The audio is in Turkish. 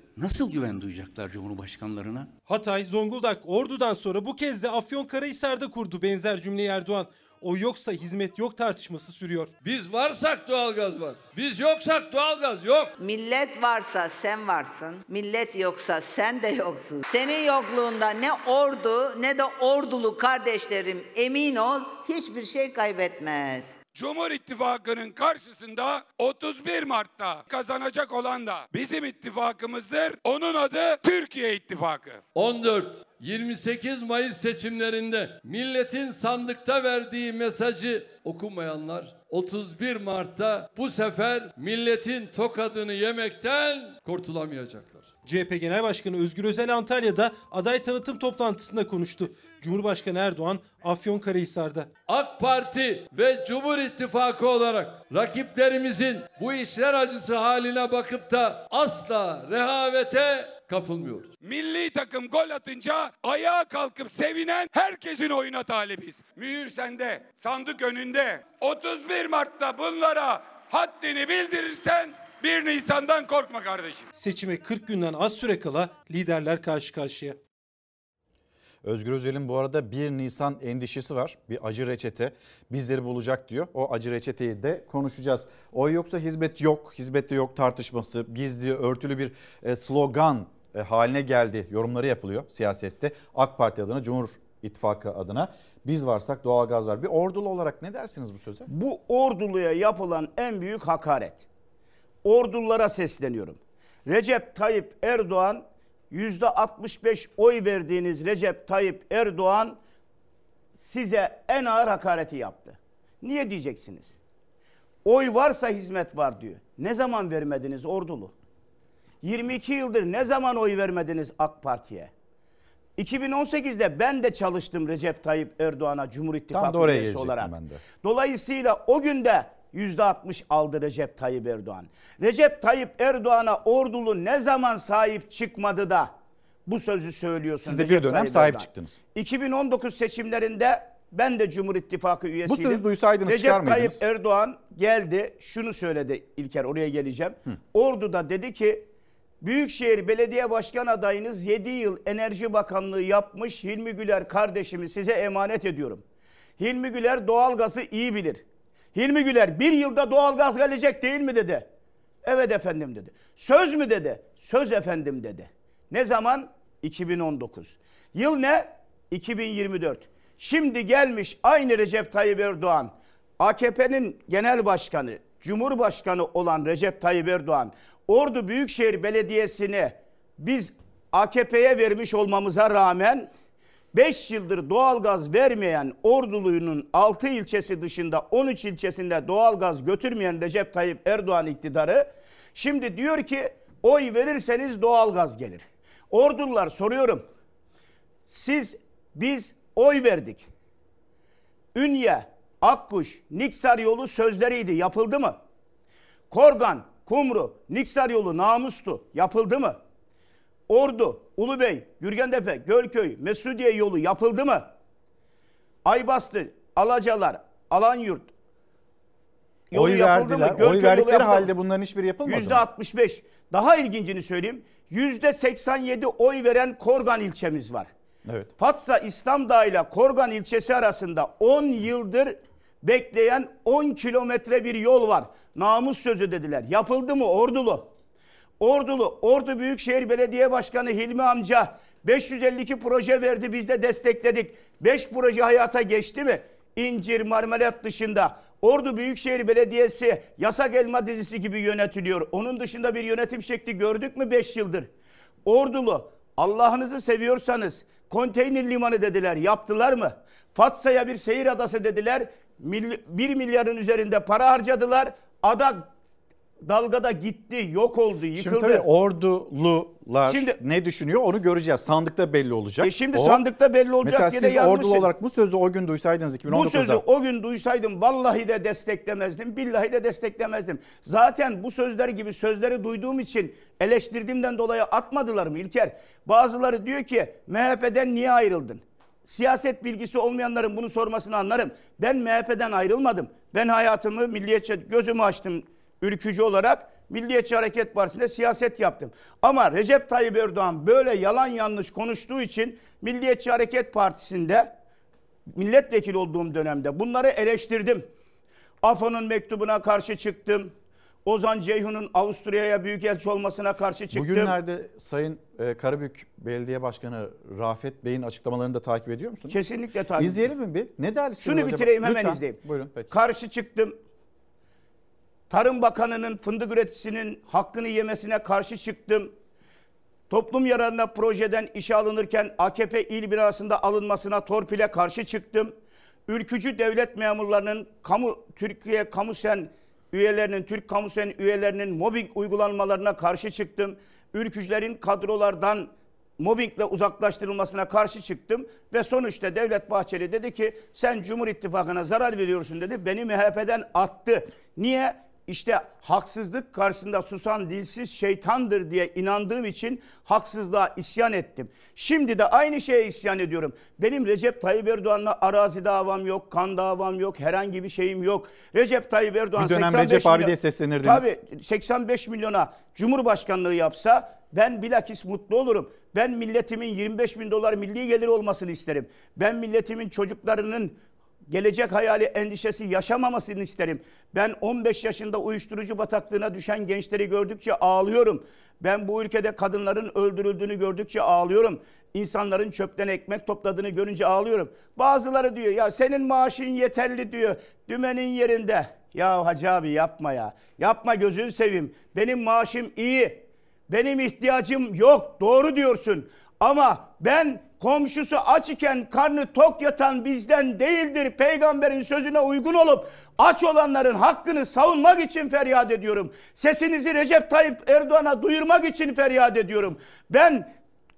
nasıl güven duyacaklar Cumhurbaşkanlarına? Hatay, Zonguldak, Ordu'dan sonra bu kez de Afyonkarahisar'da kurdu benzer cümleyi Erdoğan. O yoksa hizmet yok tartışması sürüyor. Biz varsak doğalgaz var. Biz yoksak doğalgaz yok. Millet varsa sen varsın, millet yoksa sen de yoksun. Senin yokluğunda ne ordu ne de ordulu kardeşlerim emin ol hiçbir şey kaybetmez. Cumhur İttifakı'nın karşısında 31 Mart'ta kazanacak olan da bizim ittifakımızdır. Onun adı Türkiye İttifakı. 14 28 Mayıs seçimlerinde milletin sandıkta verdiği mesajı okumayanlar 31 Mart'ta bu sefer milletin tokadını yemekten kurtulamayacaklar. CHP Genel Başkanı Özgür Özel Antalya'da aday tanıtım toplantısında konuştu. Cumhurbaşkanı Erdoğan Afyonkarahisar'da. AK Parti ve Cumhur İttifakı olarak rakiplerimizin bu işler acısı haline bakıp da asla rehavete kapılmıyoruz. Milli takım gol atınca ayağa kalkıp sevinen herkesin oyuna talibiz. Mühür sende, sandık önünde. 31 Mart'ta bunlara haddini bildirirsen 1 Nisan'dan korkma kardeşim. Seçime 40 günden az süre kala liderler karşı karşıya. Özgür Özel'in bu arada 1 Nisan endişesi var. Bir acı reçete bizleri bulacak diyor. O acı reçeteyi de konuşacağız. Oy yoksa hizmet yok, hizmette yok tartışması, gizli, örtülü bir e, slogan e, haline geldi. Yorumları yapılıyor siyasette. AK Parti adına, Cumhur İttifakı adına biz varsak doğalgaz var. Bir ordulu olarak ne dersiniz bu söze? Bu orduluya yapılan en büyük hakaret. Ordulara sesleniyorum. Recep Tayyip Erdoğan 65 oy verdiğiniz Recep Tayyip Erdoğan size en ağır hakareti yaptı. Niye diyeceksiniz? Oy varsa hizmet var diyor. Ne zaman vermediniz ordulu? 22 yıldır ne zaman oy vermediniz AK Parti'ye? 2018'de ben de çalıştım Recep Tayyip Erdoğan'a Cumhur İttifakı üyesi olarak. ben de. Dolayısıyla o günde %60 aldı Recep Tayyip Erdoğan. Recep Tayyip Erdoğan'a ordulu ne zaman sahip çıkmadı da bu sözü söylüyorsun. Siz de bir dönem Tayyip sahip Erdoğan. çıktınız. 2019 seçimlerinde ben de Cumhur İttifakı üyesiydim. sözü duysaydınız çıkar Recep Tayyip mıydınız? Erdoğan geldi şunu söyledi İlker oraya geleceğim. Ordu'da dedi ki Büyükşehir Belediye Başkan adayınız 7 yıl Enerji Bakanlığı yapmış Hilmi Güler kardeşimi size emanet ediyorum. Hilmi Güler doğalgazı iyi bilir. Hilmi Güler bir yılda doğalgaz gelecek değil mi dedi. Evet efendim dedi. Söz mü dedi. Söz efendim dedi. Ne zaman? 2019. Yıl ne? 2024. Şimdi gelmiş aynı Recep Tayyip Erdoğan. AKP'nin genel başkanı, Cumhurbaşkanı olan Recep Tayyip Erdoğan Ordu Büyükşehir Belediyesi'ni biz AKP'ye vermiş olmamıza rağmen 5 yıldır doğalgaz vermeyen Ordulu'nun 6 ilçesi dışında 13 ilçesinde doğalgaz götürmeyen Recep Tayyip Erdoğan iktidarı şimdi diyor ki oy verirseniz doğalgaz gelir. Ordulular soruyorum. Siz biz oy verdik. Ünye, Akkuş, Niksar yolu sözleriydi. Yapıldı mı? Korgan, Kumru, Niksar yolu namustu. Yapıldı mı? Ordu, Ulubey, Gürgentepe, Gölköy, Mesudiye yolu yapıldı mı? Aybastı, Alacalar, Alanyurt. yolu Oy yapıldı mı? Gölköy Oy yolu verdikleri halde bunların hiçbiri yapılmadı mı? 65. Daha ilgincini söyleyeyim. Yüzde 87 oy veren Korgan ilçemiz var. Evet. Fatsa İslam Dağı ile Korgan ilçesi arasında 10 yıldır bekleyen 10 kilometre bir yol var. Namus sözü dediler. Yapıldı mı Ordulu? Ordulu, Ordu Büyükşehir Belediye Başkanı Hilmi amca 552 proje verdi biz de destekledik. 5 proje hayata geçti mi? İncir, marmelat dışında. Ordu Büyükşehir Belediyesi yasak elma dizisi gibi yönetiliyor. Onun dışında bir yönetim şekli gördük mü 5 yıldır? Ordulu Allah'ınızı seviyorsanız konteyner limanı dediler yaptılar mı? Fatsa'ya bir seyir adası dediler. 1 milyarın üzerinde para harcadılar. Ada dalgada gitti, yok oldu, yıkıldı. Şimdi tabii ordulular Şimdi- ne düşünüyor onu göreceğiz. Sandıkta belli olacak. E şimdi sandıkta belli olacak Mesela diye siz ordulu olarak bu sözü o gün duysaydınız 2019'da. Bu sözü o gün duysaydım vallahi de desteklemezdim, billahi de desteklemezdim. Zaten bu sözler gibi sözleri duyduğum için eleştirdiğimden dolayı atmadılar mı İlker? Bazıları diyor ki MHP'den niye ayrıldın? Siyaset bilgisi olmayanların bunu sormasını anlarım. Ben MHP'den ayrılmadım. Ben hayatımı milliyetçi gözümü açtım ülkücü olarak Milliyetçi Hareket Partisi'nde siyaset yaptım. Ama Recep Tayyip Erdoğan böyle yalan yanlış konuştuğu için Milliyetçi Hareket Partisi'nde milletvekili olduğum dönemde bunları eleştirdim. AFO'nun mektubuna karşı çıktım. Ozan Ceyhun'un Avusturya'ya büyükelçi olmasına karşı çıktım. Bugünlerde Sayın e, Karabük Belediye Başkanı Rafet Bey'in açıklamalarını da takip ediyor musunuz? Kesinlikle takip İzleyelim mi bir? Ne der Şunu acaba? bitireyim hemen Lütfen. izleyeyim. Buyurun peki. Karşı çıktım. Tarım Bakanı'nın fındık üreticisinin hakkını yemesine karşı çıktım. Toplum yararına projeden işe alınırken AKP il binasında alınmasına torpile karşı çıktım. Ülkücü devlet memurlarının kamu Türkiye Kamusen üyelerinin Türk Kamusen üyelerinin mobbing uygulanmalarına karşı çıktım. Ülkücülerin kadrolardan mobbingle uzaklaştırılmasına karşı çıktım ve sonuçta Devlet Bahçeli dedi ki sen Cumhur İttifakı'na zarar veriyorsun dedi. Beni MHP'den attı. Niye? İşte haksızlık karşısında susan dilsiz şeytandır diye inandığım için haksızlığa isyan ettim. Şimdi de aynı şeye isyan ediyorum. Benim Recep Tayyip Erdoğan'la arazi davam yok, kan davam yok, herhangi bir şeyim yok. Recep Tayyip Erdoğan Bir dönem 85 Recep abi milyon- diye seslenirdiniz. Tabii 85 milyona Cumhurbaşkanlığı yapsa ben bilakis mutlu olurum. Ben milletimin 25 bin dolar milli gelir olmasını isterim. Ben milletimin çocuklarının gelecek hayali endişesi yaşamamasını isterim. Ben 15 yaşında uyuşturucu bataklığına düşen gençleri gördükçe ağlıyorum. Ben bu ülkede kadınların öldürüldüğünü gördükçe ağlıyorum. İnsanların çöpten ekmek topladığını görünce ağlıyorum. Bazıları diyor ya senin maaşın yeterli diyor. Dümenin yerinde. Ya hacı abi yapma ya. Yapma gözünü seveyim. Benim maaşım iyi. Benim ihtiyacım yok. Doğru diyorsun. Ama ben komşusu aç iken karnı tok yatan bizden değildir. Peygamberin sözüne uygun olup aç olanların hakkını savunmak için feryat ediyorum. Sesinizi Recep Tayyip Erdoğan'a duyurmak için feryat ediyorum. Ben